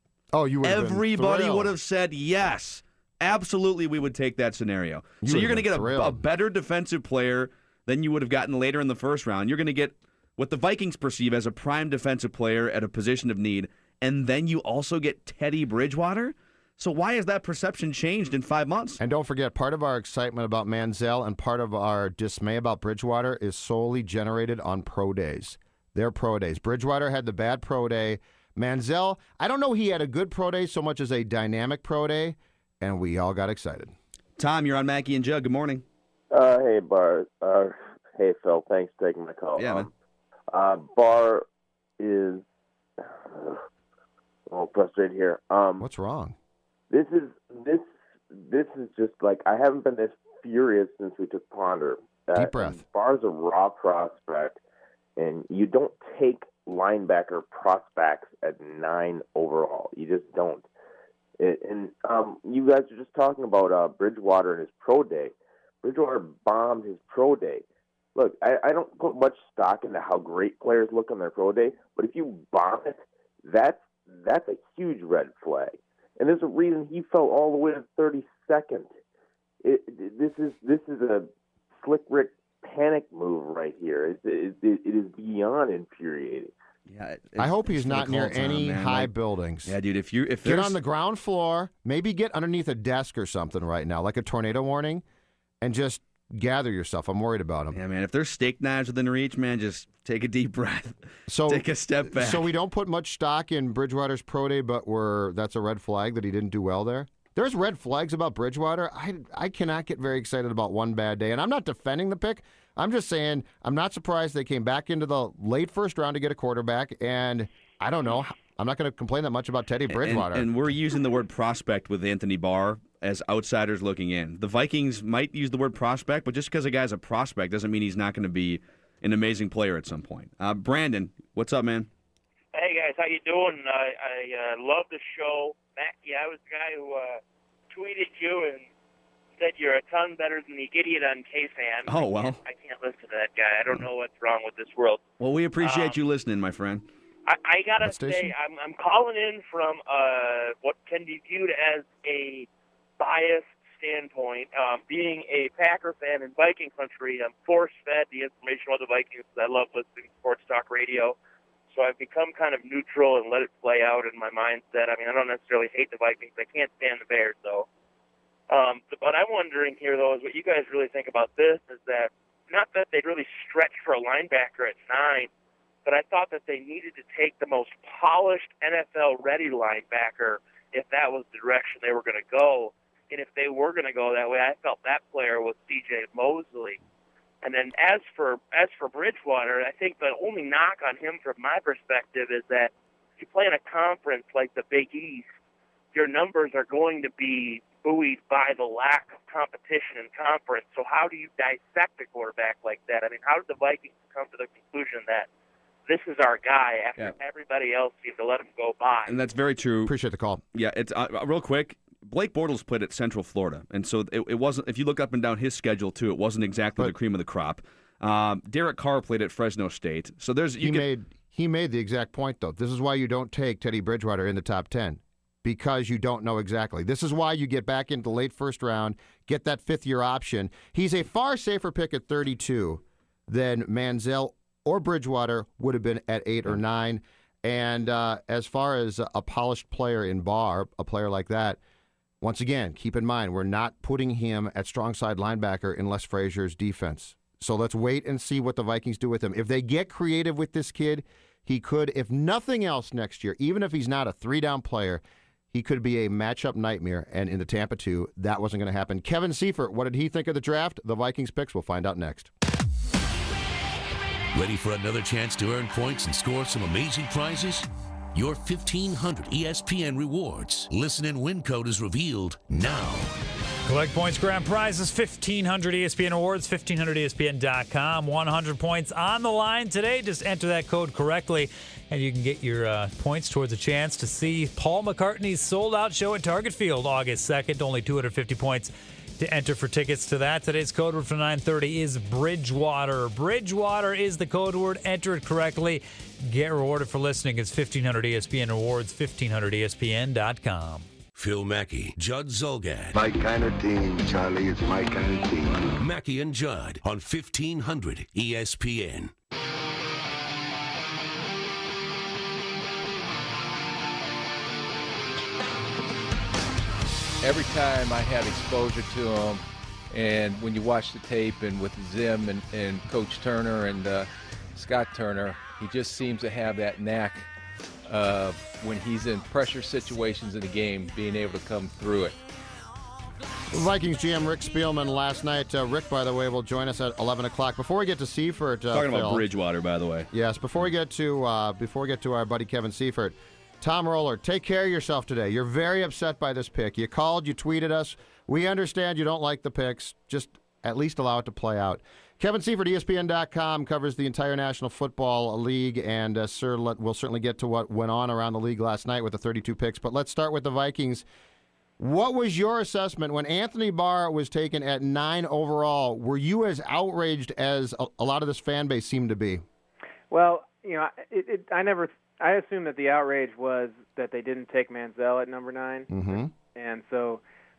Oh, you would Everybody would have said yes. Absolutely, we would take that scenario. You so you're going to get a, a better defensive player than you would have gotten later in the first round. You're going to get what the Vikings perceive as a prime defensive player at a position of need, and then you also get Teddy Bridgewater. So why has that perception changed in five months? And don't forget, part of our excitement about Manziel and part of our dismay about Bridgewater is solely generated on pro days. Their pro days. Bridgewater had the bad pro day. Manziel, I don't know he had a good pro day so much as a dynamic pro day, and we all got excited. Tom, you're on Mackey and Judd. Good morning. Uh, hey, Bart. Uh, hey, Phil. Thanks for taking my call. Yeah, um, uh, Bar is uh, a little frustrated here. Um, What's wrong? This is this this is just like I haven't been this furious since we took Ponder. Uh, Deep breath. and Barr's a raw prospect, and you don't take linebacker prospects at nine overall. You just don't. It, and um, you guys are just talking about uh, Bridgewater and his pro day. Bridgewater bombed his pro day. Look, I, I don't put much stock into how great players look on their pro day, but if you bomb it, that's that's a huge red flag. And there's a reason he fell all the way to 32nd. It, it, this is this is a slick Rick panic move right here. It, it, it, it is beyond infuriating. Yeah, I hope he's it's for the not near call, any man. high Like- buildings. Yeah, dude. If you if Get on the ground floor, maybe get underneath a desk or something right now, like a tornado warning, and just gather yourself. I'm worried about him. yeah, man. If there's steak knives within reach, man, just take a deep breath. So take a step back. So we don't put much stock in Bridgewater's pro day, but we're that's a red flag that he didn't do well there. There's red flags about Bridgewater. I I cannot get very excited about one bad day, and I'm not defending the pick. I'm just saying I'm not surprised they came back into the late first round to get a quarterback, and I don't know. I'm not going to complain that much about Teddy And- Bridgewater. And, we're using the word prospect with Anthony Barr as outsiders looking in. The Vikings might use the word prospect, but just because a guy's a prospect doesn't mean he's not going to be an amazing player at some point. Uh, Brandon, what's up, man? Hey guys, how you doing? I, I uh, love the show. Mackey, I was the guy who uh, tweeted you and said you're a ton better than the idiot on KFan. Oh, well. I can't listen to that guy. I don't know what's wrong with this world. Well, we appreciate Um, you listening, my friend. I, I gotta What say, I'm, I'm calling in from uh, what can be viewed as a biased standpoint. Um, being a Packer fan in Viking country, I'm force fed the information about the Vikings. I love listening to sports talk radio. So I've become kind of neutral and let it play out in my mindset. I mean, I don't necessarily hate the Vikings. I can't stand the Bears, though. Um, but I'm wondering here, though, is what you guys really think about this is that not that they'd really stretch for a linebacker at nine, but I thought that they needed to take the most polished NFL ready linebacker if that was the direction they were going to go. And if they were going to go that way, I felt that player was C.J. Mosley. And then as for as for Bridgewater, I think the only knock on him from my perspective is that if you play in a conference like the Big East, your numbers are going to be buoyed by the lack of competition in conference. So how do you dissect a quarterback like that? I mean, how did the Vikings come to the conclusion that this is our guy after everybody else seemed to let him go by? And that's very true. Appreciate the call. Yeah, it's uh, uh, real quick. Blake Bortles played at Central Florida, and so it, it wasn't. If you look up and down his schedule too, it wasn't exactly the cream of the crop. Um, Derek Carr played at Fresno State, so there's you he can- made he made the exact point though. This is why you don't take Teddy Bridgewater in the top ten because you don't know exactly. This is why you get back into the late first round, get that fifth year option. He's a far safer pick at 32 than Manziel or Bridgewater would have been at eight or nine. And uh, as far as a polished player in Barr, a player like that. Once again, keep in mind, we're not putting him at strong side linebacker unless Frazier's defense. So let's wait and see what the Vikings do with him. If they get creative with this kid, he could, if nothing else next year, even if he's not a three down player, he could be a matchup nightmare. And in the Tampa 2, that wasn't going to happen. Kevin Seifert, what did he think of the draft? The Vikings picks, we'll find out next. Ready for another chance to earn points and score some amazing prizes? Your 1500 ESPN rewards. Listen and win code is revealed now. Collect points, grand prizes, 1500 ESPN awards, 1500ESPN.com. 100 points on the line today. Just enter that code correctly, and you can get your uh, points towards a chance to see Paul McCartney's sold out show at Target Field August 2nd. Only 250 points to enter for tickets to that. Today's code word for 930 is Bridgewater. Bridgewater is the code word. Enter it correctly. Get rewarded for listening. It's 1500 ESPN awards, 1500ESPN.com. Phil Mackey, Judd Zulgad. My kind of team, Charlie. It's my kind of team. Mackey and Judd on 1500 ESPN. Every time I have exposure to him, and when you watch the tape and with Zim and, and Coach Turner and uh, Scott Turner, he just seems to have that knack uh, when he's in pressure situations in the game, being able to come through it. Vikings GM Rick Spielman last night. Uh, Rick, by the way, will join us at 11 o'clock. Before we get to Seifert, uh, Talking about Phil- Bridgewater, by the way. Yes, before we get to uh, before we get to our buddy Kevin Seifert, Tom Roller, take care of yourself today. You're very upset by this pick. You called, you tweeted us. We understand you don't like the picks. Just at least allow it to play out. Kevin Seifert, ESPN.com, covers the entire National Football League, and uh, sir, let, we'll certainly get to what went on around the league last night with the 32 picks. But let's start with the Vikings. What was your assessment when Anthony Barr was taken at nine overall? Were you as outraged as a, a lot of this fan base seemed to be? Well, you know, it, it, I never, I assume that the outrage was that they didn't take Manziel at number 9 Mm-hmm. and so